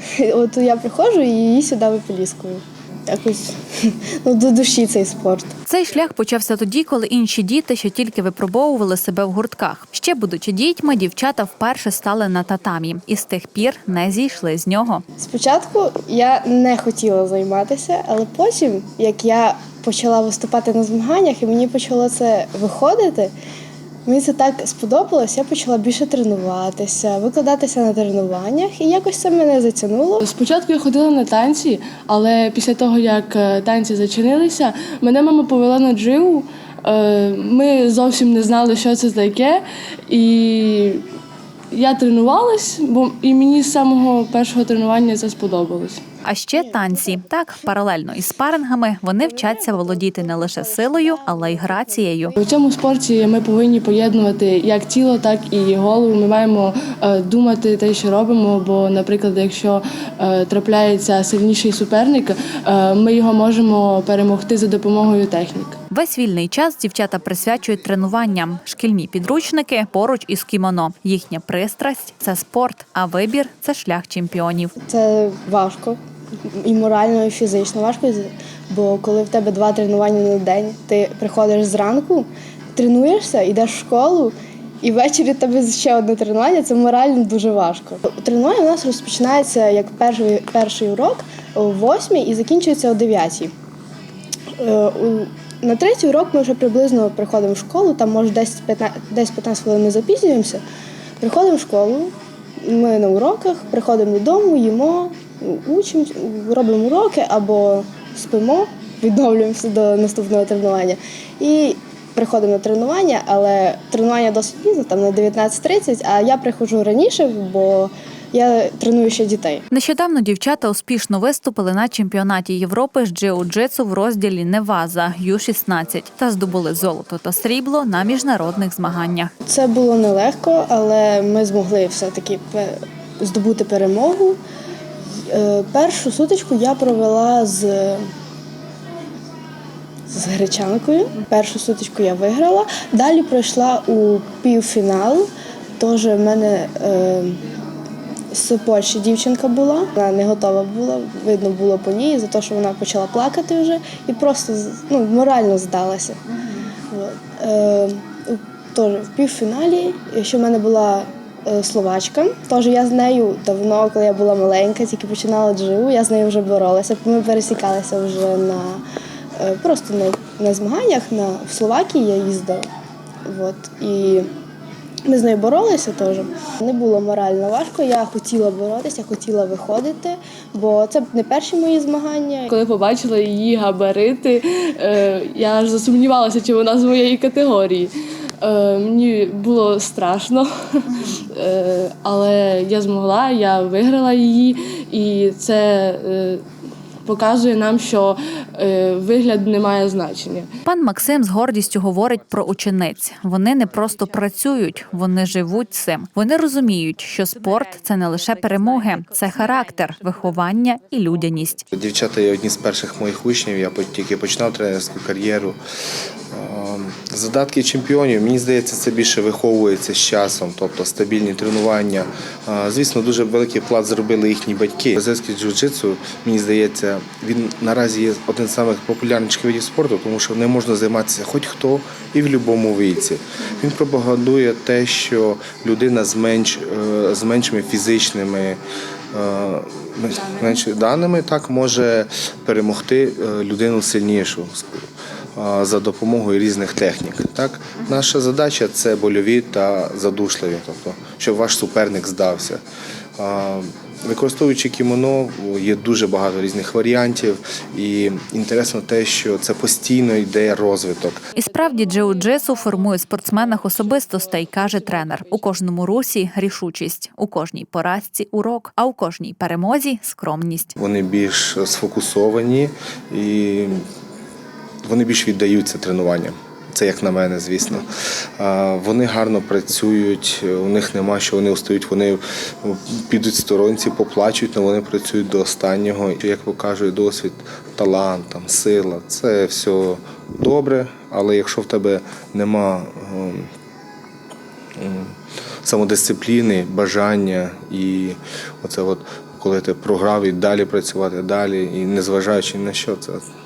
От я приходжу і її сюди випліскую. Якось ну, до душі цей спорт. Цей шлях почався тоді, коли інші діти ще тільки випробовували себе в гуртках. Ще будучи дітьми, дівчата вперше стали на татамі і з тих пір не зійшли з нього. Спочатку я не хотіла займатися, але потім, як я почала виступати на змаганнях і мені почало це виходити, мені це так сподобалось, я почала більше тренуватися, викладатися на тренуваннях, і якось це мене затягнуло. Спочатку я ходила на танці, але після того, як е, танці зачинилися, мене мама повела на дживу. Е, Ми зовсім не знали, що це таке. І я тренувалась, бо і мені з самого першого тренування це сподобалось. А ще танці. Так, паралельно із спарингами вони вчаться володіти не лише силою, але й грацією. У цьому спорті ми повинні поєднувати як тіло, так і голову. Ми маємо е, думати те, що робимо. Бо, наприклад, якщо е, трапляється сильніший суперник, е, ми його можемо перемогти за допомогою технік. Весь вільний час дівчата присвячують тренуванням. Шкільні підручники поруч із кімоно. Їхня пристрасть це спорт, а вибір це шлях чемпіонів. Це важко і морально, і фізично важко, бо коли в тебе два тренування на день, ти приходиш зранку, тренуєшся, йдеш в школу, і ввечері в тебе ще одне тренування, це морально дуже важко. Тренування у нас розпочинається як перший, перший урок о 8 і закінчується о 9. Е, На третій урок ми вже приблизно приходимо в школу, там може 10-15 10-15 хвилин ми запізнюємося. Приходимо в школу, ми на уроках, приходимо додому, їмо, учимось, робимо уроки або спимо, відновлюємося до наступного тренування. І приходимо на тренування, але тренування досить пізно, там на 19.30, а я приходжу раніше, бо я треную ще дітей. Нещодавно дівчата успішно виступили на чемпіонаті Європи з джиу-джитсу в розділі Неваза Ю-16 та здобули золото та срібло на міжнародних змаганнях. Це було нелегко, але ми змогли все-таки пе- здобути перемогу. Е, Першу сутичку я провела з, з гречанкою. Першу сутичку я виграла. Далі пройшла у півфінал. Теж в мене е, з Польщі дівчинка була. Вона не готова була, видно було по ній, за те, що вона почала плакати вже і просто ну, морально здалася. От. Е, Теж в півфіналі, ще в мене була е, словачка. Теж я з нею давно, коли я була маленька, тільки починала дживу, я з нею вже боролася. Ми пересікалися вже на е, просто на, на змаганнях на, в Словакії я їздила. От. І ми з нею боролися теж. Не було морально важко. Я хотіла боротися, хотіла виходити, бо це не перші мої змагання. Коли побачила її габарити, е, я аж засумнівалася, чи вона з моєї категорії. Е, Мені було страшно, Е, але я змогла, я виграла її, і це е, показує нам, що е, вигляд не має значення. Пан Максим з гордістю говорить про учениць. Вони не просто працюють, вони живуть цим. Вони розуміють, що спорт це не лише перемоги, це характер, виховання і людяність. Дівчата є одні з перших моїх учнів. Я по- тільки починав тренерську кар'єру. Ем, Задатки чемпіонів, мені здається, це більше виховується з часом, тобто стабільні тренування. Е, Звісно, дуже великий вклад зробили їхні батьки. Бразильський джиу-джитсу, мені здається, він наразі є один з самих популярніших видів спорту, тому що не можна займатися хоч хто і в будь-якому віці. Він пропагандує те, що людина з менш е, з меншими фізичними. е, менш даними так може перемогти е, людину сильнішу за допомогою різних технік. Так? Наша задача це больові та задушливі, тобто, щоб ваш суперник здався. Використовуючи кімоно, є дуже багато різних варіантів, і інтересно те, що це постійно йде розвиток. І справді джиу-джитсу формує в спортсменах особистостей, каже тренер. У кожному русі рішучість, у кожній поразці урок, а у кожній перемозі скромність. Вони більш сфокусовані і вони більш віддаються тренуванням. Це як на мене, звісно. Вони гарно працюють, у них нема що вони устають, вони підуть сторонці, поплачуть, але вони працюють до останнього. Як покажуть досвід, талант, там, сила це все добре, але якщо в тебе нема ем, самодисципліни, бажання і оце от, коли ти програв і далі працювати далі, і незважаючи на що, це,